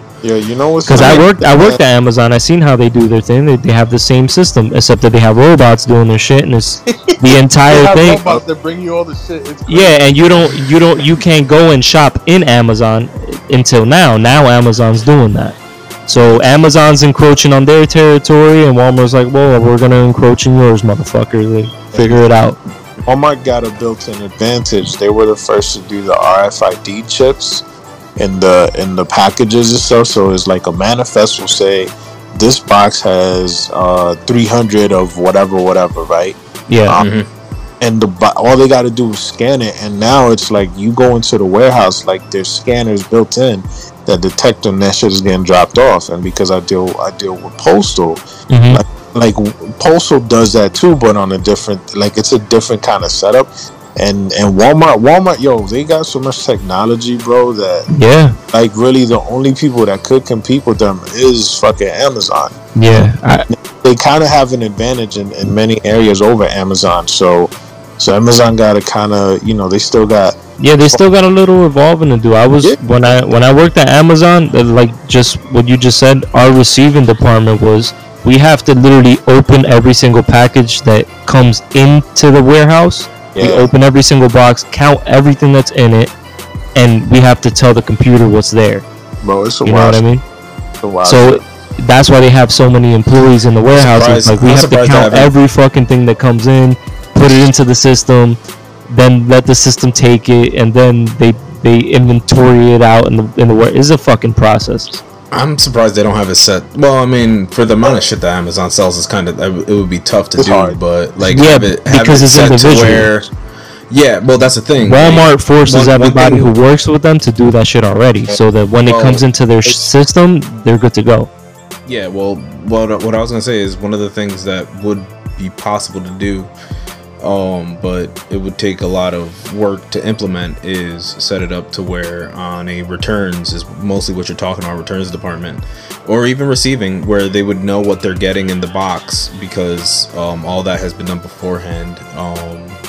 Yeah, you know what's Because I worked, I worked at Amazon. I seen how they do their thing. They, they have the same system, except that they have robots doing their shit, and it's the entire thing. robots that bring you all the shit. Yeah, and you don't, you don't, you can't go and shop in Amazon until now. Now Amazon's doing that. So Amazon's encroaching on their territory, and Walmart's like, well, we're gonna encroach in yours, motherfucker. Like, figure it out. Walmart got a built-in advantage. They were the first to do the RFID chips in the in the packages and stuff. So it's like a manifest will say, "This box has uh, 300 of whatever, whatever." Right? Yeah. Um, And the all they got to do is scan it, and now it's like you go into the warehouse, like there's scanners built in that detect when that shit is getting dropped off. And because I deal I deal with postal, Mhm. like postal does that too but on a different like it's a different kind of setup And and Walmart, Walmart, yo, they got so much technology, bro, that Yeah, like really the only people that could compete with them is fucking Amazon. yeah. I, They kind of have an advantage in, in many areas over Amazon. So so Amazon got to kind of, you know, they still got Yeah, they still got a little evolving to do. I was Yeah. when I when I worked at Amazon, uh, like just what you just said, our receiving department was we have to literally open every single package that comes into the warehouse. We open every single box, count everything that's in it, and we have to tell the computer what's there. bro, it's a You know what I mean? it's a wild So that's why they have so many employees in the warehouses. Like we I'm have to count every fucking thing that comes in, put it into the system, then let the system take it, and then they they inventory it out in the in the ware. It's a fucking process. I'm surprised they don't have a set. Well, I mean, for the amount of shit that Amazon sells, it's kind of it would be tough to It's do. hard. But like, Yeah, have it have because it it's set to individual. where. Yeah, well, that's the thing. Walmart forces one- one everybody thing- who works with them to do that shit already, so that when it Oh. comes into their system, they're good to go. Yeah, well, what what I was gonna say is one of the things that would be possible to do, um, but it would take a lot of work to implement is set it up to where on a returns is mostly what you're talking about returns department, or even receiving where they would know what they're getting in the box because um, all that has been done beforehand. Um,